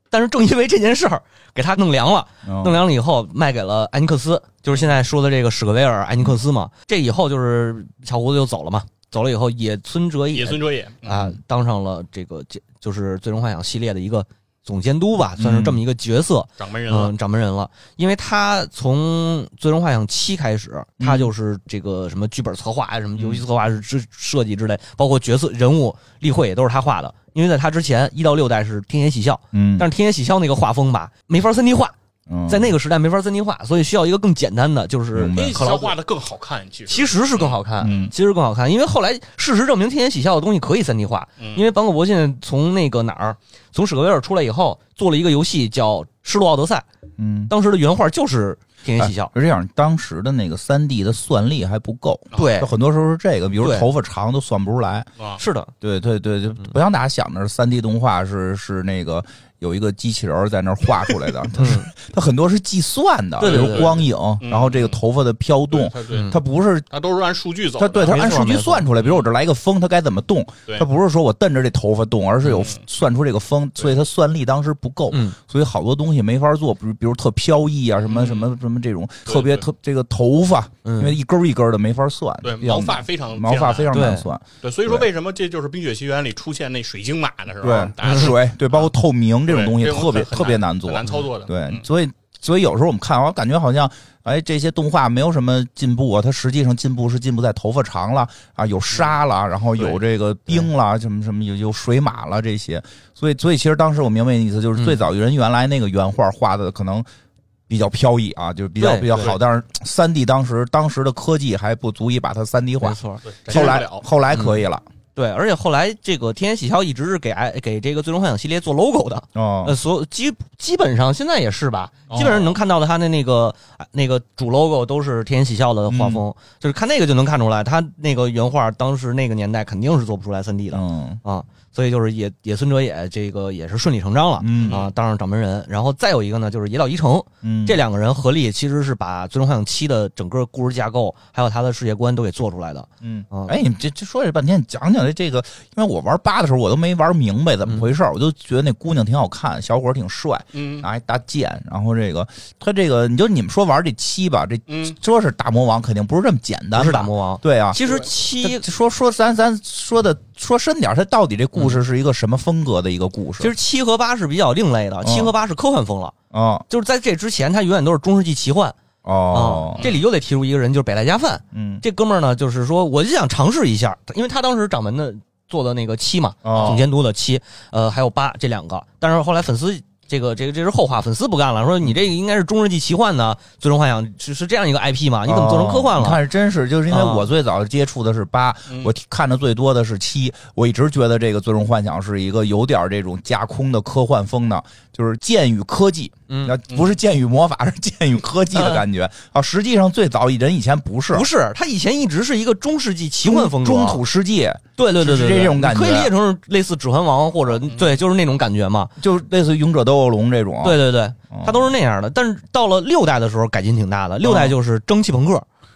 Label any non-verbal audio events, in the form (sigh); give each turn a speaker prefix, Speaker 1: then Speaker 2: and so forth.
Speaker 1: 但是正因为这件事儿，给他弄凉了，
Speaker 2: 嗯
Speaker 3: 哦
Speaker 1: 弄凉了以后卖给了艾尼克斯，就是现在说的这个史格威尔艾尼克斯嘛。这以后就是小胡子就走了嘛，走了以后野村哲
Speaker 3: 野嗯
Speaker 1: 也
Speaker 3: 村哲也，
Speaker 1: 啊，当上了这个这就是最终幻想系列的一个总监督吧，
Speaker 3: 嗯
Speaker 1: 算是这么一个角色。
Speaker 3: 掌门人啊了，
Speaker 1: 嗯，掌门人了，因为他从《最终幻想七》开始，
Speaker 2: 嗯
Speaker 1: 他就是这个什么剧本策划啊呀、什么游戏策划是之设计之类，包括角色人物立绘也都是他画的。因为在他之前，一到六代是天野喜孝，
Speaker 2: 嗯，
Speaker 1: 但是天野喜孝那个画风吧，没法三 D 画，
Speaker 2: 嗯
Speaker 1: 在那个时代没法三 D 画，所以需要一个更简单的，就是
Speaker 2: 明白
Speaker 3: 那
Speaker 1: 嗯克劳
Speaker 3: 肖
Speaker 1: 普。
Speaker 3: 画的更好看，其实，
Speaker 1: 其实是更好看，
Speaker 2: 嗯
Speaker 1: 其实更好看，因为后来事实证明，天野喜孝的东西可以三 D 画，
Speaker 3: 嗯
Speaker 1: 因为坂口博信从那个哪儿，从史格威尔出来以后，做了一个游戏叫《失落奥德赛》，
Speaker 2: 嗯。
Speaker 1: 当时的原画就是天野喜孝
Speaker 2: 哎。是这样，当时的那个三 D 的算力还不够，
Speaker 1: 哎对
Speaker 2: 就，很多时候是这个，比如
Speaker 1: 对
Speaker 2: 头发长都算不出来。
Speaker 3: 啊，
Speaker 1: 是的，
Speaker 2: 对对对，就不像大家想的是三 D 动画是是那个有一个机器人儿在那儿画出来的，它是它很多是计算的，
Speaker 1: 对对
Speaker 2: 比
Speaker 1: 对
Speaker 2: 如光影，
Speaker 3: 嗯
Speaker 2: 然后这个头发的飘动，
Speaker 3: 他对
Speaker 1: 嗯
Speaker 2: 它不是
Speaker 3: 他都是按数据走
Speaker 2: 它
Speaker 3: 的，
Speaker 2: 对它是
Speaker 1: 没
Speaker 2: 按
Speaker 1: 错
Speaker 2: 数据
Speaker 1: 没错
Speaker 2: 算出来，比如我这来一个风，它该怎么动，
Speaker 3: 对
Speaker 2: 它不是说我瞪着这头发动，而是有
Speaker 3: 嗯
Speaker 2: 算出这个风，所以它算力当时不够，
Speaker 1: 嗯，
Speaker 2: 所以好多东西没法做，比如比如特飘逸啊，什么
Speaker 3: 嗯
Speaker 2: 什么什么这种
Speaker 3: 对
Speaker 2: 特别
Speaker 3: 对
Speaker 2: 特这个头发，
Speaker 1: 嗯
Speaker 2: 因为一根儿一根儿的没法算，
Speaker 3: 对
Speaker 2: 比较
Speaker 3: 毛发非常
Speaker 2: 毛发非常
Speaker 1: 对
Speaker 2: 难算，
Speaker 3: 对，所以说
Speaker 2: 对
Speaker 3: 为什么这就是《冰雪奇缘》里出现那水晶马的时候，大
Speaker 2: 对
Speaker 3: 家
Speaker 2: 水 (laughs) 对，包括透明这种
Speaker 3: 对
Speaker 2: 东西特别
Speaker 3: 很
Speaker 2: 特别难
Speaker 3: 很
Speaker 2: 做，
Speaker 3: 难操作的，
Speaker 2: 对
Speaker 3: 嗯，
Speaker 2: 所以所以有时候我们看，我感觉好像哎，这些动画没有什么进步啊，它实际上进步是进步在头发长了啊，有沙了，然后有这个冰了，什么什么有有水马了这些，所以所以其实当时我明白你的意思，就是
Speaker 1: 嗯
Speaker 2: 最早人原来那个原画画的可能。比较飘逸啊，就是比较
Speaker 1: 对
Speaker 2: 比较好，但是三 D 当时当时的科技还不足以把它三 D
Speaker 1: 没
Speaker 2: 化，
Speaker 1: 错，
Speaker 3: 对
Speaker 2: 后
Speaker 3: 展
Speaker 2: 来
Speaker 3: 现不了
Speaker 2: 后来可以了，
Speaker 1: 对，而且后来这个天野喜孝一直是给哎给这个《最终幻想》系列做 logo 的，呃，
Speaker 2: 哦，
Speaker 1: 所有基基本上现在也是吧，
Speaker 3: 哦
Speaker 1: 基本上能看到的他的那个啊那个主 logo 都是天野喜孝的画风，就是看那个就能看出来，他那个原画当时那个年代肯定是做不出来三 D 的
Speaker 2: 嗯
Speaker 1: 啊，所以就是野野村哲也这个也是顺理成章了。
Speaker 2: 嗯
Speaker 1: 啊，当上掌门人，然后再有一个呢，就是野岛一成，
Speaker 2: 嗯，
Speaker 1: 这两个人合力其实是把《最终幻想七》的整个故事架构，还有他的世界观都给做出来的。
Speaker 2: 嗯
Speaker 1: 啊，
Speaker 2: 哎，你这这说这半天，讲讲哎，这个，因为我玩八的时候我都没玩明白怎么回事
Speaker 1: 嗯
Speaker 2: 儿，我就觉得那姑娘挺好看，小伙儿挺帅，
Speaker 3: 嗯
Speaker 2: 拿一大剑，然后这个他这个，你就你们说玩这七吧，这
Speaker 3: 嗯，
Speaker 2: 说是大魔王，肯定不是这么简单，
Speaker 1: 不是大，魔王。
Speaker 2: 对啊。
Speaker 1: 其实
Speaker 3: 对
Speaker 1: 七
Speaker 2: 他说说咱咱说的说深点儿，他到底这故事是一个什么风格的一个故事？
Speaker 1: 嗯其实七和八是比较另类的，七和八是科幻风了，
Speaker 2: 啊
Speaker 1: 就是在这之前，它永远都是中世纪奇幻啊、
Speaker 2: 哦，
Speaker 1: 这里又得提出一个人，就是北濑加范
Speaker 2: 嗯
Speaker 1: 这哥们儿呢，就是说我就想尝试一下，因为他当时掌门的做的那个七嘛，
Speaker 2: 哦
Speaker 1: 总监督的七，呃，还有八这两个，但是后来粉丝。这个这个这是后话，粉丝不干了，说你这个应该是中世纪奇幻呢，最终幻想是是这样一个 IP 啊嘛？你怎么做成科幻
Speaker 2: 哦你
Speaker 1: 了？
Speaker 2: 看，真是就是因为
Speaker 1: 啊
Speaker 2: 我最早接触的是八、
Speaker 3: 嗯
Speaker 2: 我看的最多的是七，我一直觉得这个《最终幻想》是一个有点这种架空的科幻风呢，就是剑与科技，
Speaker 1: 嗯
Speaker 2: 啊，不是剑与魔法，是剑与科技的感
Speaker 1: (laughs)
Speaker 2: 觉、啊。实际上，最早人以前不是
Speaker 1: 不是，他以前一直是一个中世纪奇
Speaker 2: 中
Speaker 1: 幻风格，
Speaker 2: 中土世纪，
Speaker 1: 对对对对，
Speaker 2: 是
Speaker 1: 对
Speaker 2: 这种感觉嗯
Speaker 1: 你可以理解成是类似《指环王》或者对，就是那种感觉嘛。
Speaker 2: 就是类似于《勇者斗恶龙》这种，
Speaker 1: 对对对，
Speaker 2: 嗯，
Speaker 1: 它都是那样的。但是到了六代的时候，改进挺大
Speaker 2: 哦
Speaker 1: 的。六代就是蒸汽朋克，